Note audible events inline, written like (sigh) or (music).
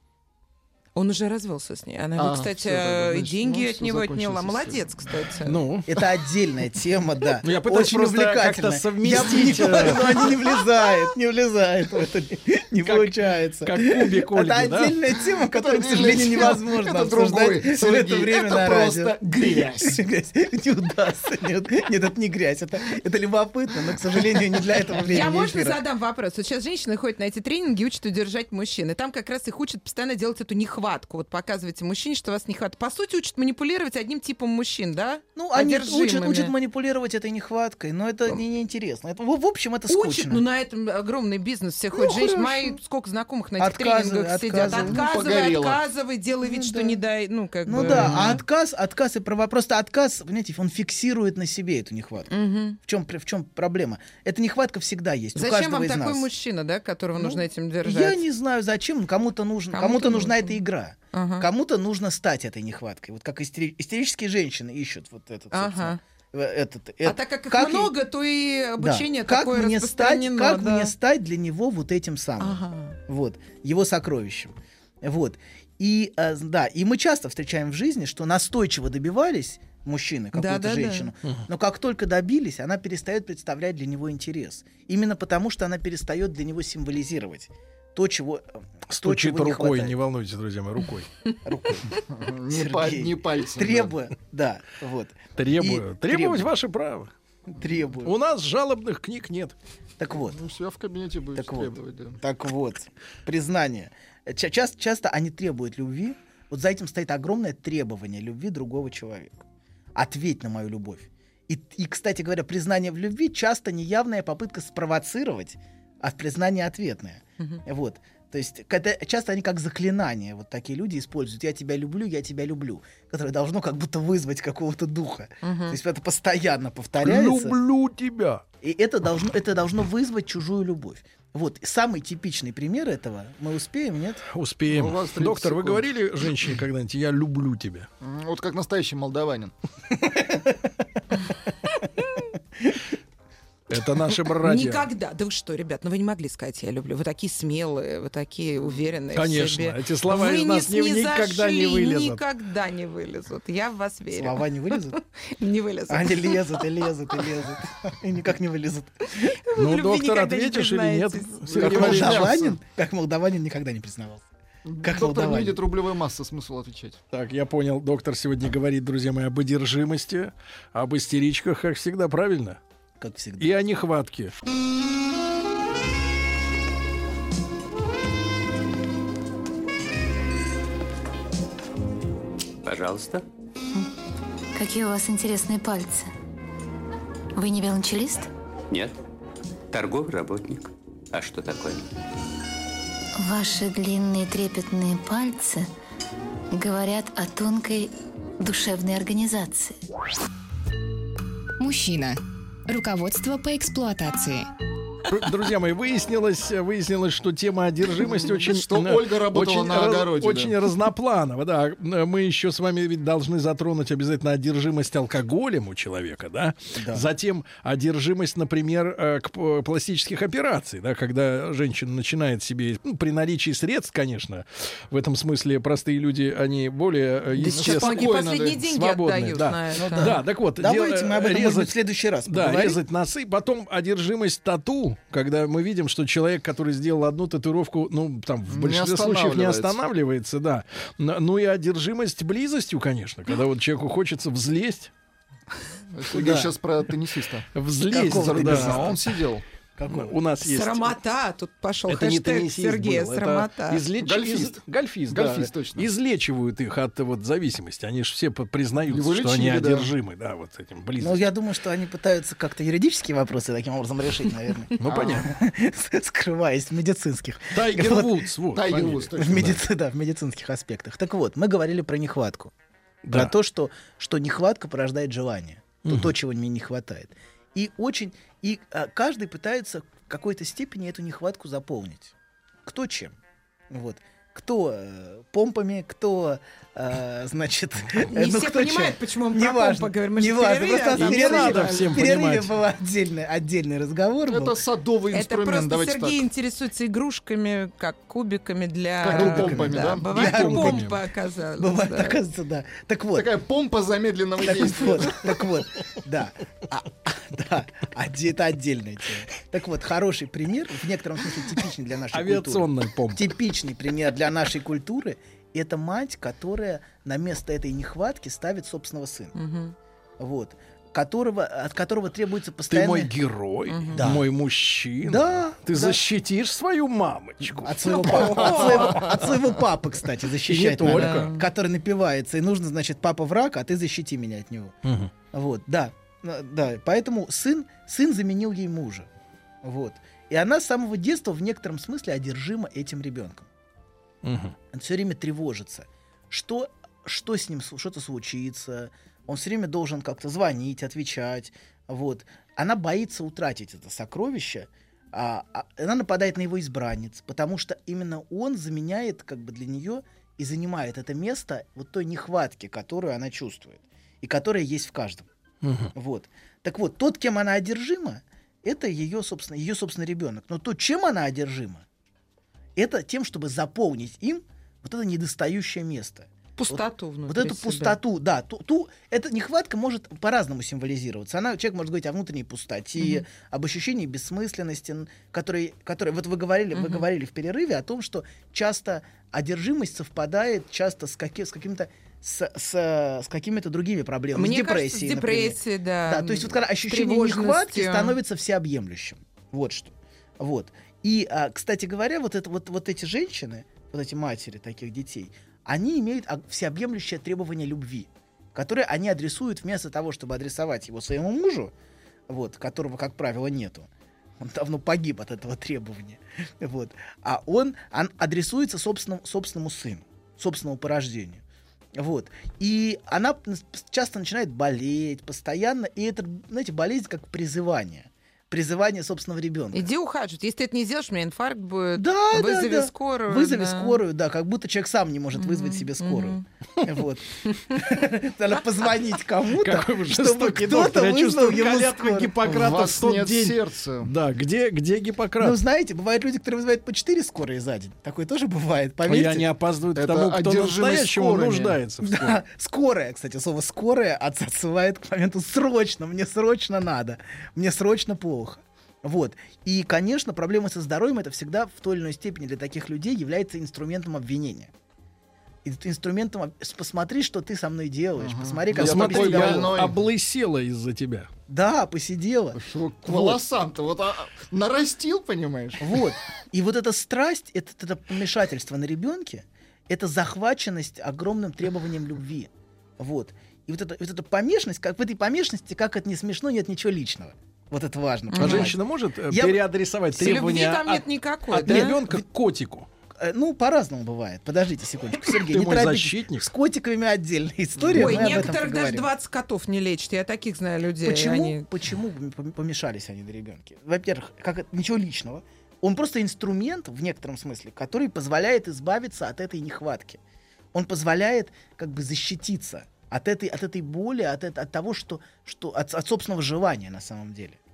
Он уже развелся с ней. Она, А, его, кстати, всё, да, да, и значит, деньги ну, от всё, него отняла. закончилась Молодец, кстати. Ну, Это отдельная тема, да. Ну, я пытаюсь Очень просто увлекательно. как-то совместить, Я э. понимаю, (laughs) но они не влезает, не влезает в это, не- не Как- получается. как кубик это Ольги, да? отдельная тема, которую, к Отдельная сожалению, тема. невозможно Это обсуждать другой, в это Сергей. время Это на просто радио. грязь. (laughs) Грязь. Не удастся. Нет, нет, это не грязь. Это, это любопытно, но, к сожалению, не для этого времени Я можно эфира. задам вопрос? Вот сейчас женщины ходят на эти тренинги и учат удержать мужчин. И там как раз их учат постоянно делать эту нехватку. Вот показывайте мужчине, что вас не хватает. По сути, учат манипулировать одним типом мужчин, да? Ну, они Одержимыми. учат, учат манипулировать этой нехваткой, но это не, неинтересно. Это, в в общем, это скучно. Ну, Учат, ну на этом огромный бизнес все ходят. Женщины, мои сколько знакомых на этих Отказывай, тренингах сидят. отказывай. Ну, Отказывай, погорело. отказывай, делай вид, Ну, что да. не дай. Ну, как Ну бы. да, а отказ, отказ и права. Просто отказ, понимаете, он фиксирует на себе эту нехватку. Мгм. В чем, в чем проблема? Эта нехватка всегда есть. у Зачем каждого вам из такой нас. мужчина, да, которого Ну, нужно этим Я держать? не знаю, зачем. Кому-то нужно, Кому-то кому-то нужна нужно. эта игра. Ага. Кому-то нужно стать этой нехваткой. Вот как истери- истерические женщины ищут вот этот, Ага. собственно, э, этот, А э, так как их как и- много, то и да. обучение как такое мне стать, распространено. как да. мне стать для него вот этим самым, Ага. вот его сокровищем, вот и э, да, и мы часто встречаем в жизни, что настойчиво добивались мужчины какую-то Да-да-да. женщину, но как только добились, она перестает представлять для него интерес, именно потому что она перестает для него символизировать то, чего э, то, стучит чего не рукой, не хватает. волнуйтесь, друзья мои, рукой. Рукой. Не, па- Сергей, не пальцем. да. Требуя, да, вот, Требую. И Требовать требую. ваше право. требую. У нас жалобных книг нет. Так вот. Ну, себя в кабинете будешь Так вот. требовать, да. Так вот, признание. Ча- часто, часто они требуют любви. Вот за этим стоит огромное требование любви другого человека. Ответь на мою любовь. И, и, кстати говоря, признание в любви часто неявная попытка спровоцировать, а признание ответное. Вот. То есть когда- часто они как заклинание вот такие люди используют. Я тебя люблю, я тебя люблю. Которое должно как будто вызвать какого-то духа. То есть это постоянно повторяется. Люблю тебя. И это должно, это должно вызвать чужую любовь. Вот самый типичный пример этого мы успеем, нет? Успеем. У вас 30 Доктор, вы секунд. говорили женщине когда-нибудь, я люблю тебя? М, Вот как настоящий молдаванин. Это наше братья. Никогда. Да вы что, ребят, ну вы не могли сказать «я люблю». Вы такие смелые, вы такие уверенные в Конечно, себе. эти слова Вы из нас не ни- никогда не снизошли, вылезут. Никогда не вылезут. Я в вас верю. Слова (laughs) не вылезут. (laughs) Не вылезут. Они лезут и лезут и лезут. (laughs) И никак не вылезут. Вы в Ну, любви доктор, никогда не ответишь или нет? признаетесь. Сергей Как Валерьевич. молдаванин, как молдаванин никогда не признавался. Как Доктор не молдаванин. видит рублевой массы, смысл отвечать. Так, я понял, доктор сегодня говорит, друзья мои, об одержимости, об истеричках, как всегда, правильно? Как всегда. И о нехватке. Пожалуйста. Какие у вас интересные пальцы. Вы не велончелист? Нет. Торговый работник. А что такое? Ваши длинные трепетные пальцы говорят о тонкой душевной организации. Мужчина. Руководство по эксплуатации. Дру- Друзья мои, выяснилось, выяснилось, что тема одержимости очень... Что э, Ольга работала очень на раз- огороде, да. Очень разнопланово, да. Э, Мы еще с вами ведь должны затронуть обязательно одержимость алкоголем у человека, да? Да. Затем одержимость, например, э, к п- пластических операций, да, когда женщина начинает себе, ну, при наличии средств, конечно, в этом смысле простые люди, они более э, Да сейчас естественно... многие спокойно, последние да, деньги свободные, отдают да. на Ну это. Да, так вот, Давайте дел- мы об этом, может резать- быть, в следующий раз да, поговорим. резать носы. Потом одержимость тату, когда мы видим, что человек, который сделал одну татуировку, ну, там, в Не большинстве случаев не останавливается. останавливается, да. Н- Ну и одержимость близостью, конечно, когда вот человеку хочется взлезть. Я сейчас про теннисиста. Взлезть, Какого Ну, да. теннисиста? А он сидел. Какого? У нас есть... Срамота. Тут пошел Это не хэштег теннисист Сергея. был, это Срамота. излеч- Гольфист. из- Гольфист, да. Гольфист, точно. Излечивают их от вот зависимости. Они же все по- признаются, Его что они лечили, да. одержимы, да, вот этим Ну, близостью. я думаю, что они пытаются как-то юридические вопросы таким образом решить, наверное. Ну, понятно. С- (laughs) Скрываясь в медицинских. Тайгер Вот. Вудс, вот. Тайгер фамилия. Вудс, В, точно, да. медици- да, в медицинских аспектах. Так вот, мы говорили про нехватку. Да. Про то, что, что нехватка порождает желание. То, то, чего мне не хватает. И очень... И а, каждый пытается в какой-то степени эту нехватку заполнить. Кто чем. Вот. К- кто э, помпами, кто, э, (laughs) значит, Не ну, все кто чем. понимают, почему мы про Неважно, помпа говорим. Мы же а неважно, перерыве просто у не нас в перерыве- надо всем в перерыве понимать. был отдельный, отдельный разговор. был. Это садовый Это инструмент, просто давайте Сергей так. интересуется игрушками, как кубиками для... Как и помпами, да? Бывает, И помпами. помпа оказалась. Бывает, да. оказывается, да. Так вот, Такая помпа замедленного так действия. вот, так вот, да. А, да, оде- это отдельная тема. Так вот, хороший пример, в некотором смысле типичный для нашей культуры. Авиационная помпа. Типичный пример для нашей культуры — это мать, которая на место этой нехватки ставит собственного сына. Мгм. Вот. Которого, от которого требуется Ты постоянно... мой герой, Да. мой мужчина. Да, Ты да. защитишь свою мамочку. От своего, папы, (laughs) от, своего, от своего папы, кстати, защищать И не надо, только. который напивается. И нужно, значит, папа враг, а ты защити меня от него. Мгм. Вот, да. Э, Да, поэтому сын, сын заменил ей мужа. Вот. И она с самого детства в некотором смысле одержима этим ребенком. Мгм. Он все время тревожится. Что, что с ним, су- что-то случится. Он все время должен как-то звонить, отвечать. Вот. Она боится утратить это сокровище. а- а она нападает на его избранниц, потому что именно он заменяет как бы для нее и занимает это место вот той нехватки, которую она чувствует и которая есть в каждом. Мгм. Вот. Так вот, тот, кем она одержима, это ее, собственно, ее собственный ребенок. Но то, чем она одержима, это тем, чтобы заполнить им вот это недостающее место. Пустоту Вот внутри эту себя. пустоту, да, ту, ту- эта нехватка может по-разному символизироваться. Она, человек может говорить о внутренней пустоте, об ощущении бессмысленности, н- которые, которые, вот вы говорили, вы Мгм. говорили в перерыве о том, что часто одержимость совпадает часто с, каки- с каким-то с, с- с какими-то другими проблемами, Мне с депрессией, кажется, с например. депрессией, да. Да, то есть вот когда ощущение тревожностью. нехватки становится всеобъемлющим. Вот что. Вот. И, а, кстати говоря, вот, это, вот, вот эти женщины, вот эти матери таких детей, они имеют а, всеобъемлющее требование любви, которое они адресуют вместо того, чтобы адресовать его своему мужу, вот, которого, как правило, нету. Он давно погиб от этого требования. Вот. А он, он адресуется собственному, собственному сыну, собственному порождению. Вот. И она п- нас- часто начинает болеть постоянно, и это, знаете, болезнь как призывание. Призывание собственного ребенка. Иди ухаживать. Если ты это не сделаешь, у меня инфаркт будет. Да, Вызови да, да. скорую. Вызови да. скорую, да, как будто человек сам не может Мгм, вызвать себе скорую. (laughs) мгм. Вот. (laughs) Надо позвонить кому-то, Какой вы чтобы жестокий кто-то доктор, я вызвал чувствую, ему колядка скорую. У Гиппократа вас в тот нет день. сердца. Да, где, где Гиппократ? Ну, знаете, бывают люди, которые вызывают по 4 скорые за день. Такое тоже бывает, А Я поверьте. не опаздывают к Это тому, кто одержимость настоящему скорыми. нуждается. в скорой. Да, скорая, кстати, слово скорая отс- отсылает к моменту срочно, мне срочно надо, мне срочно плохо. Вот. И, конечно, проблемы со здоровьем это всегда в той или иной степени для таких людей является инструментом обвинения. И это инструментом об- с- посмотри, что ты со мной делаешь, посмотри, как Я ты Посмотри, такой себя- я больной. облысела из-за тебя. Да, посидела. Что к волосам-то? Вот а, нарастил, понимаешь? Вот. И вот эта страсть, это, это помешательство на ребенке, это захваченность огромным требованием любви. Вот. И вот эта, вот эта помешанность, как в этой помешанности, как это не смешно, нет ничего личного. Вот это А важно. понимать. женщина может э, Я- переадресовать Любви требования там от, нет никакой, от да? ребенка к котику? Э, Ну, по-разному бывает. Подождите секундочку, Сергей, Ты не мой торопитесь. защитник. С котиками отдельная история, Ой, мы об этом некоторых даже поговорим. 20 котов не лечат. Я таких знаю людей. Почему, Они... почему пом- помешались они на ребенке? Во-первых, как это- ничего личного. Он просто инструмент, в некотором смысле, который позволяет избавиться от этой нехватки. Он позволяет как бы защититься от этой, от этой боли, от, эт- от того, что, что от, от собственного желания на самом деле.